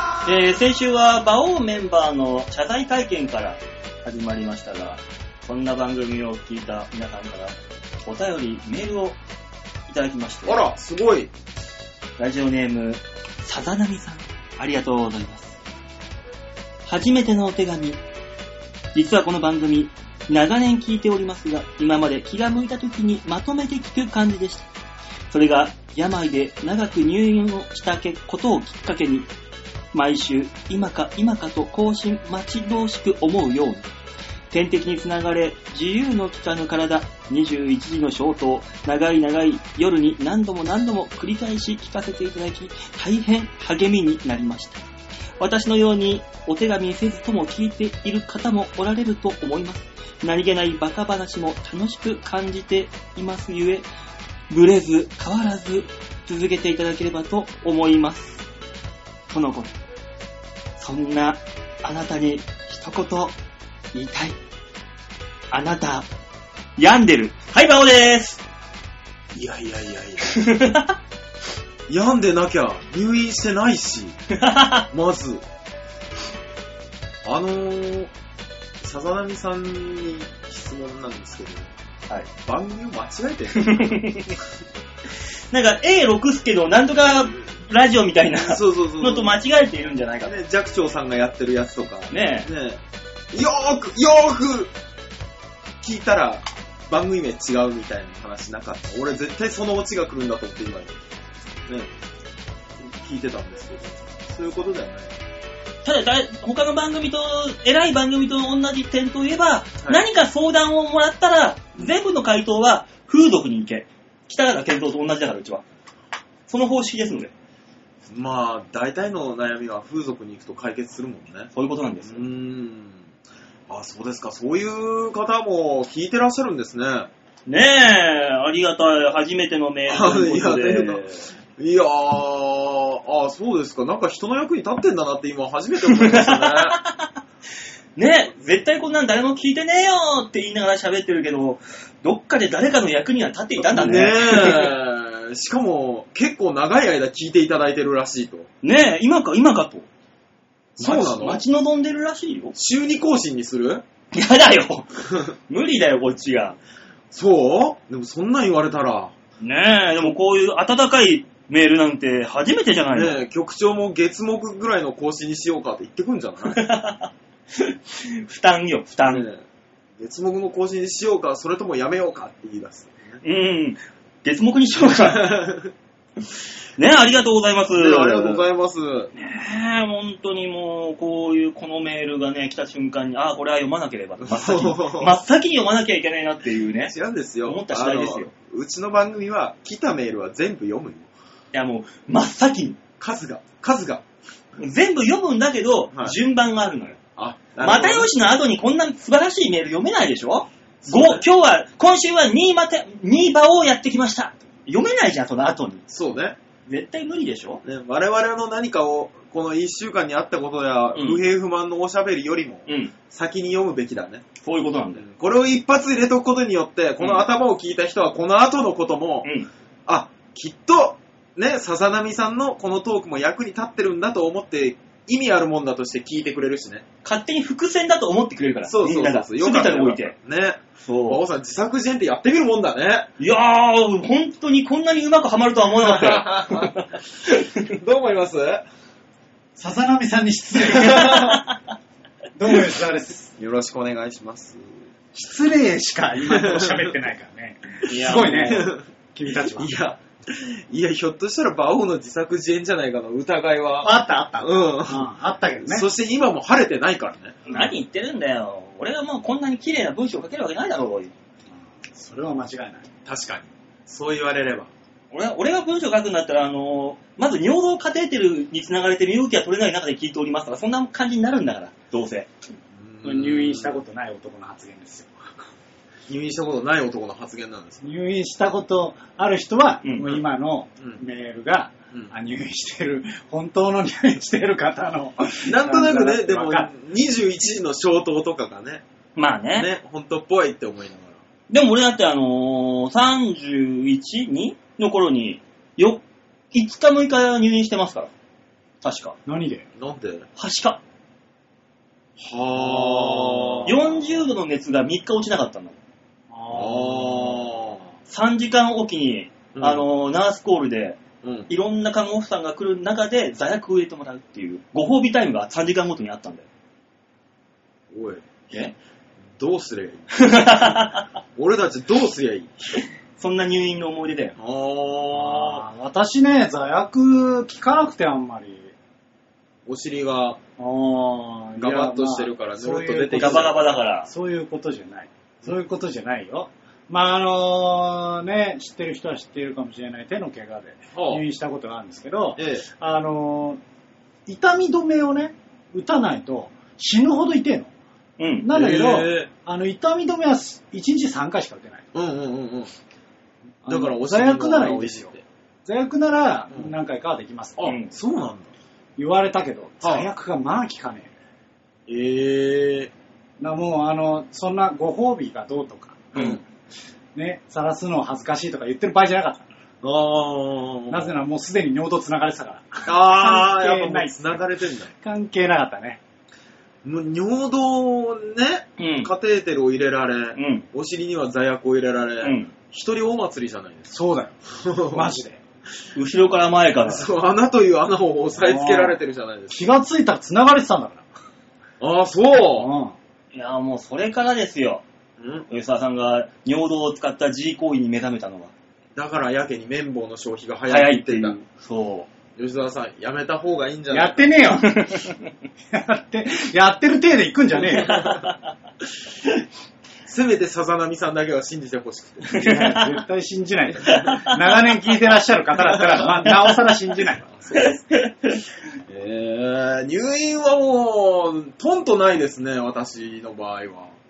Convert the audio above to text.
えー先週は馬王メンバーの謝罪会見から始まりましたが、こんな番組を聞いた皆さんからお便り、メールをいただきまして、あら、すごい。ラジオネーム、さざなみさん。ありがとうございます。初めてのお手紙。実はこの番組、長年聞いておりますが、今まで気が向いた時にまとめて聞く感じでした。それが、病で長く入院をしたことをきっかけに、毎週、今か今かと更新待ち遠しく思うように、天敵につながれ、自由の利かぬ体、21時の消灯、長い長い夜に何度も何度も繰り返し聞かせていただき、大変励みになりました。私のようにお手紙せずとも聞いている方もおられると思います。何気ないバカ話も楽しく感じていますゆえ、ブレず変わらず続けていただければと思います。とのこと。そんなあなたに一言言いたい。あなた、病んでる。はい、バオです。 いやいやいやいや。病んでなきゃ入院してない し、まず。あのー、さざなみさんに質問なんですけど、はい。番組を間違えてるなんか A6 すけど、なんとかラジオみたいな そうそうそう。のと間違違えているんじゃないかと。ね、寂聴さんがやってるやつとか、ねねえ。よーく、よーく聞いたら番組名違うみたいな話なかった。俺絶対そのオチが来るんだと思って今、ね、聞いてたんですけど、そういうことではない。ただだい、他の番組と、偉い番組と同じ点といえば、い何か相談をもらったら、全部の回答は、風俗に行け。北方健三と同じだから、うちは。その方式ですので、まあ、大体の悩みは風俗に行くと解決するもんね。そういうことなんうです。ーん。あ、そうですか。そういう方も聞いてらっしゃるんですね。ねえ、ありがたい。初めてのメールということありでがとうございま。いやー、あ、そうですか。なんか人の役に立ってんだなって今初めて思いましたね。ねえ、絶対こんなん誰も聞いてねえよって言いながら喋ってるけど、どっかで誰かの役には立っていたんだね。えしかも、結構長い間聞いていただいてるらしいと。ねえ、今か、今かと。そうなの待ち待ち望んでるらしいよ。週2更新にするやだ よ無理だよ、こっちが。そうでもそんなん言われたら、ねえ、でもこういう温かいメールなんて初めてじゃないの、ねえ、局長も月木ぐらいの更新にしようかって言ってくんじゃない、ね 負担よ、負担。え月木の更新にしようか、それともやめようかって言い出す。うん。月目にしようか。 ねえ、ありがとうございます。ねえありがとうございます。ねえ、本当にもう、こういう、このメールがね、来た瞬間に、ああ、これは読まなければ。真っ先に、そう真っ先に読まなきゃいけないなっていうね。違うんですよ。思った次第ですよあのうちの番組は、来たメールは全部読むよ。いや、もう、真っ先に。数が、数が。全部読むんだけど、はい順番があるのよ。あ、又吉の後にこんな素晴らしいメール読めないでしょそうごだ今日は、今週は2まて、2馬をやってきました。読めないじゃん、その後に。そうね。絶対無理でしょね、我々の何かを、この一週間にあったことや、うん不平不満のおしゃべりよりも、うん。先に読むべきだね。そういうことなんだよ。これを一発入れとくことによって、この頭を聞いた人は、この後のことも、うん。あ、きっと、ね、笹波さんのこのトークも役に立ってるんだと思って、意味あるもんだとして聞いてくれるしね。勝手に伏線だと思ってくれるから。そうそみうんなそが。うそすう。べてにおいよかて。ったよかったね。馬そ王さん、自作自演ってやってみるもんだ ね。う。いやー、本当にこんなにうまくハマるとは思わなかったよ。どう思います笹波さんに失礼。 どうも吉沢です。よろしくお願いします。失礼しか今のとこ喋ってないからね。すごいね。君たちは。いや、いや、ひょっとしたら馬王の自作自演じゃないかな、疑いは。あったあった。ううんあったけどん。ね。そして今も晴れてないからね。 何言ってるんだよ。俺がもうこんなに綺麗な文章を書けるわけないだろう。それは間違いない。確かに。そう言われれば。。俺は俺が文章書くんだったら、あのーまず尿道カテーテルにつながれて身動きが取れない中で聞いておりますとか、そんな感じになるんだから、どうせ。入院したこととない男の発言ですよ。入院したことない男の発言なんです。入院したことある人は、うんもう今のうんメールが、うんあ入院してる、 本当の入院してる方 の。なんとなくね、でわもかる21時の消灯とかがね、まあね。ね、本当っぽいって思いながら。でも俺だってあのー、31?2? の頃に、よ、 5日6日入院してますから。確か。何でなんではしか。はぁ。 40度の熱が3日落ちなかったの。あ3時間おきに、うんあの、ナースコールで、ー。うん。いろんな看護婦さんが来る中で座薬を入れてもらうっていう、ご褒美タイムが3時間ごとにあったんだよ。おい、えどうすりゃいい 俺たちどうすりゃいいそんな入院の思い出だよ。ああー私ね、座薬効かなくてあんまり。ー。お尻が、あーガバッとしてるからいやまあぬるっと出てきてガバガバだから。そういうことじゃない。そういうことじゃないよ。まあ、あのね、知ってる人は知っているかもしれない手の怪我ではあ入院したことがあるんですけど、ええ。あの痛み止めをね、打たないと死ぬほど痛いの。うん。なんだけど、へえあの痛み止めは1日3回しか打てない。うんうんうんうん。あだのからお座尻の薬ならいいですよお。尻って座薬ならうん何回かはできます。あ、うんそうなんだ。言われたけど、あ座薬がまあ効かねえ。ええ。なもうあの、そんなご褒美がどうとか、うん。ね、晒すの恥ずかしいとか言ってる場合じゃなかった。あー。なぜならもうすでに尿道繋がれてたから。あー、関係やっぱなもいう繋がれてんだ。関係なかったね。もう尿道をね、うん。カテーテルを入れらうれ、ん。お尻には座薬を入れらうれ、ん。一人お祭りじゃないですそうだよ。か。 マジで。後ろから前から。そう、穴という穴を押さえつけられてるじゃないですか。気がついたら繋がれてたんだから。ああ、そう。うん。いや、もうそれからですよ。うん吉沢さんが尿道を使った G 行為に目覚めたのは。だからやけに綿棒の消費が早早いいっっててい言っう。そた。吉沢さん、やめた方がいいんじゃなやいってねえ よ。やって、やってる体で行くんじゃねえよ。 せめてさざなみさんだけは信じてほしくて。 いや絶対信じない。長年聞いてらっしゃる方だったら、まあ、なおさら信じない。えー、入院はもう、とんとないですね、私の場合は。う。